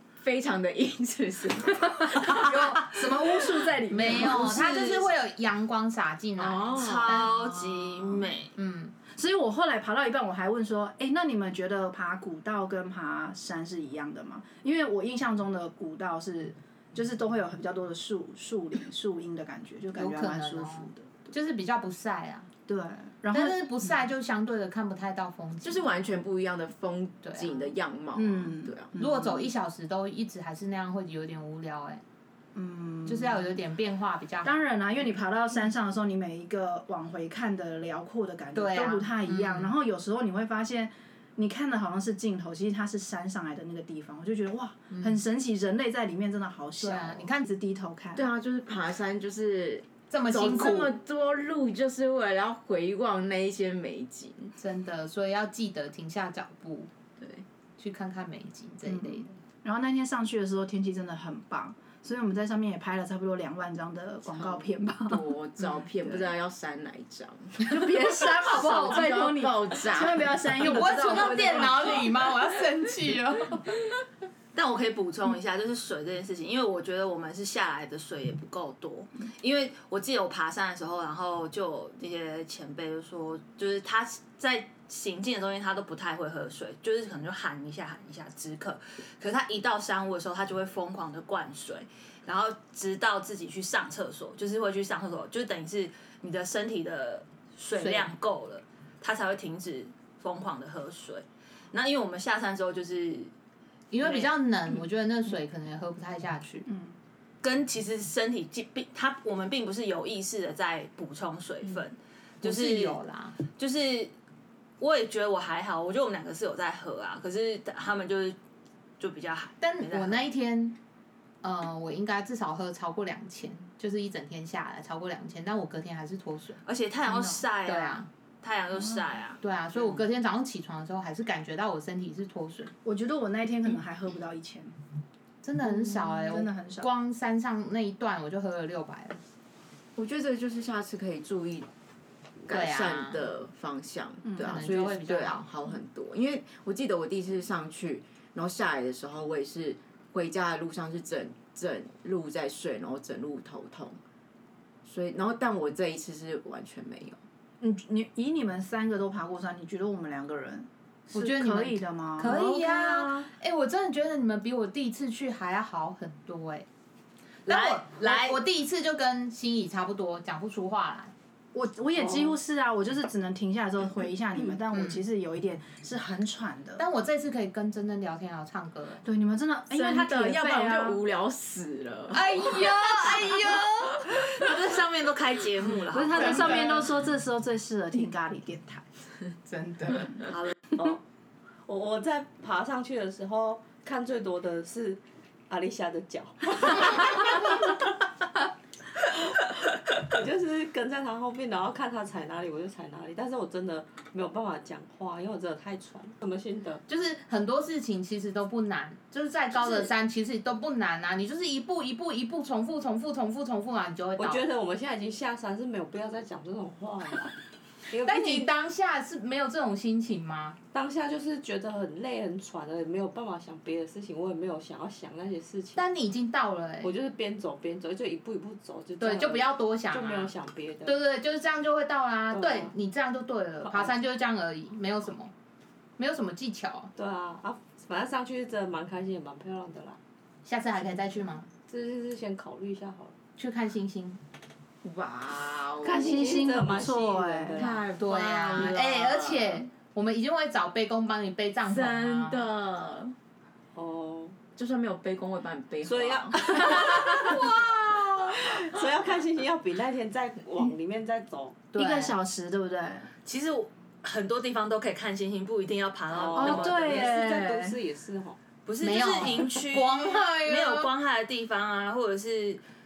非常的阴，是不是？ 什么巫术在里面？没有，不是它就是会有阳光洒进来。超级美。嗯，所以我后来爬到一半，我还问说：“哎、那你们觉得爬古道跟爬山是一样的吗？”因为我印象中的古道是，就是都会有比较多的树、树林、树荫的感觉，就感觉还有可蛮能哦舒服的。就是比较不晒啊，对，然后但是不晒就相对的看不太到风景。就是完全不一样的风对啊景的样貌啊。嗯对啊。如果走一小时都一直还是那样，会有点无聊哎、嗯，就是要有点变化比较好。当然啦、因为你爬到山上的时候，你每一个往回看的辽阔的感觉对啊都不太一样。嗯然后有时候你会发现，你看的好像是镜头，其实它是山上来的那个地方。我就觉得哇，很神奇，人类在里面真的好小、哦嗯对啊你看只低头看，对啊，就是爬山，就是这么走辛苦这，么多路，就是为了要回望那一些美景。真的，所以要记得停下脚步，对，去看看美景这一类的。然后那天上去的时候天气真的很棒，所以我们在上面也拍了差不多两万张的广告片吧。多照片不知道要删哪一 张，就 别删好不好？拜托你，爆千万炸。不要删，因为我我会知道存我到会电脑里吗？我要生气了。但我可以补充一下，就是水这件事情，因为我觉得我们是下来的水也不够多。因为我记得我爬山的时候，然后就有那些前辈就说，就是他在行进的中间他都不太会喝水，就是可能就喊一下喊一下止渴。可是他一到山屋的时候，他就会疯狂的灌水，然后直到自己去上厕所，就是会去上厕所，就等于是你的身体的水量够了，他才会停止疯狂的喝水。那因为我们下山之后就是。因为比较冷，我觉得那水可能也喝不太下去。嗯跟其实身体并并它我们并不是有意识的在补充水分，就不是是有啦，就是我也觉得我还好，我觉得我们两个是有在喝啊，可是他们就是就比较但没在喝我那一天，呃，我应该至少喝超过两千，就是一整天下来超过两千，但我隔天还是脱水。而且太阳又晒对啊啊，，太阳又晒啊，对啊，所以我隔天早上起床的时候，还是感觉到我身体是脱水，我觉得我那一天可能还喝不到一千，真的很少哎、我真的很少光山上那一段我就喝了六百了。我觉得这个就是下次可以注意啊改善的方向，对可啊，能所就会以比较对啊，好好很多。因为我记得我第一次上去，然后下来的时候，我也是回家的路上是整整路在睡，然后整路头痛。所以，然后但我这一次是完全没有，你你以你们三个都爬过山，你觉得我们两个人，我觉得你们可以的吗？可以呀、 OK 啊哎、我真的觉得你们比我第一次去还要好很多哎、但我来我我第一次就跟心怡差不多，讲不出话来。我我也几乎是啊，我就是只能停下来之后回一下你们，但我其实有一点是很喘的。但我这次可以跟珍珍聊天，还有唱歌。对你们真的，因为他真的，铁要不肺然啊我就无聊死了。哎呦哎呦，他在上面都开节目啊了，不是他在好上面都说这时候最适合听咖喱电台。真的，我我在爬上去的时候，看最多的是阿丽莎的脚，我就是跟在她后面，然后看她踩哪里我就踩哪里，但是我真的没有办法讲话，因为我真的太喘。什么心得？就是很多事情其实都不难，就是再高的山其实都不难啊，你就是一步一步一步重复重复重复重复啊，你就会到。我觉得我们现在已经下山是没有必要再讲这种话 了。因为但毕你竟当下是没有这种心情吗？当下就是觉得很累、很喘了，也没有办法想别的事情，我也没有想要想那些事情。但你已经到了、欸，我就是边走边走，就一步一步走，就这对，样就不要多想、啊，就没有想别的。对对，对就是这样就会到啦。对啊对你这样就对了，爬山就是这样而已，没有什么，没有什么技巧啊。对啊，啊，反正上去真的蛮开心，也蛮漂亮的啦。下次还可以再去吗？这就是先考虑一下好了。去看星星。哇哦，看星星真的很不蛮吸引错人哎、的啦。太对棒啊，了哎、而且我们一定会找背公帮你背帐篷、啊。真。的，哦，就算没有背弓，我也帮你背好。所以要所以要看星星，要比那天再往里面再 走。一个小时对不对？其实我很多地方都可以看星星，不一定要爬到那么哦对也耶是在都市也是哦哈。不是就没有是营区光害啊没有光害的地方啊，或者是